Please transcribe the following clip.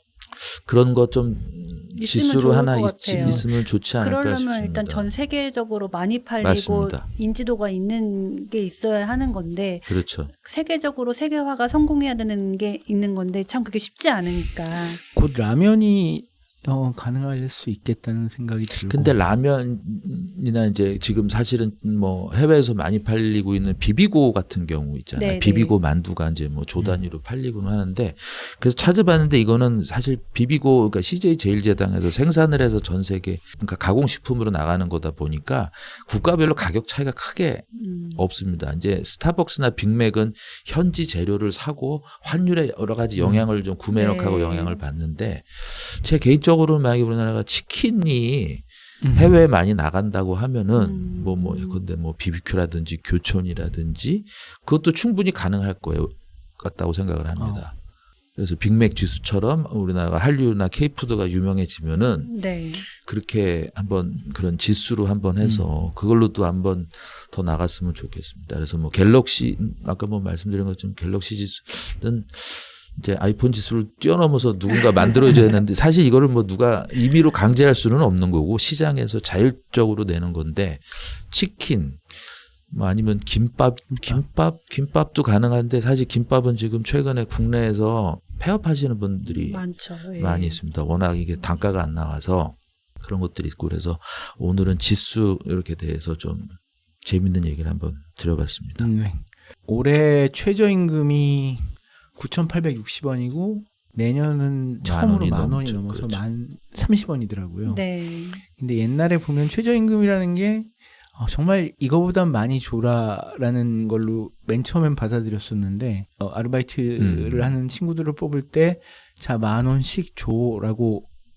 그런 것좀 있으면 지수로 좋을 하나 것 있, 같아요. 있으면 좋지 않을까 그러려면 싶습니다. 일단 전 세계적으로 많이 팔리고 맞습니다. 인지도가 있는 게 있어야 하는 건데 그렇죠. 세계적으로 세계화가 성공해야 되는 게 있는 건데 참 그게 쉽지 않으니까. 곧 라면이 어, 가능할 수 있겠다는 생각이 들고. 근데 라면이나 이제 지금 사실은 뭐 해외에서 많이 팔리고 있는 비비고 같은 경우 있잖아요. 네, 비비고 네. 만두가 이제 뭐 조 단위로 팔리고는 하는데 그래서 찾아봤는데 이거는 사실 비비고 그러니까 CJ 제일제당에서 생산을 해서 전 세계 그러니까 가공식품으로 나가는 거다 보니까 국가별로 가격 차이가 크게 음. 없습니다. 이제 스타벅스나 빅맥은 현지 재료를 사고 환율에 여러 가지 영향을 좀 구매력하고 네. 영향을 받는데 제 개인적으로 는 만약에 우리나라가 치킨이 음. 해외에 많이 나간다고 하면은 음. 뭐뭐 근데 뭐 비비큐라든지 교촌이라든지 그것도 충분히 가능할 거예요 같다고 생각을 합니다. 그래서 빅맥 지수처럼 우리나라가 한류나 케이푸드가 유명해지면은 네. 그렇게 한번 그런 지수로 한번 해서 그걸로도 한번 더 나갔으면 좋겠습니다. 그래서 뭐 갤럭시 아까 뭐 말씀드린 것처럼 갤럭시 지수는 이제 아이폰 지수를 뛰어넘어서 누군가 만들어줘야 되는데 사실 이거를 뭐 누가 임의로 강제할 수는 없는 거고 시장에서 자율적으로 내는 건데 치킨 뭐 아니면 김밥 김밥 김밥도 가능한데 사실 김밥은 지금 최근에 국내에서 폐업하시는 분들이 많죠. 예. 많이 있습니다. 워낙 이게 단가가 안 나와서 그런 것들이 있고 그래서 오늘은 지수 이렇게 대해서 좀 재밌는 얘기를 한번 드려봤습니다. 네. 올해 최저임금이 9,860원이고 내년은 만 처음으로 원이 만 원이. 넘어서 그렇죠. 만 30원이더라고요. 네. 근데 옛날에 보면 최저임금이라는 게 어, 정말 이거보단 많이 줘라라는 걸로 맨 처음엔 받아들였었는데 어, 아르바이트를 음. 하는 친구들을 뽑을 때 자 만 원씩 줘라고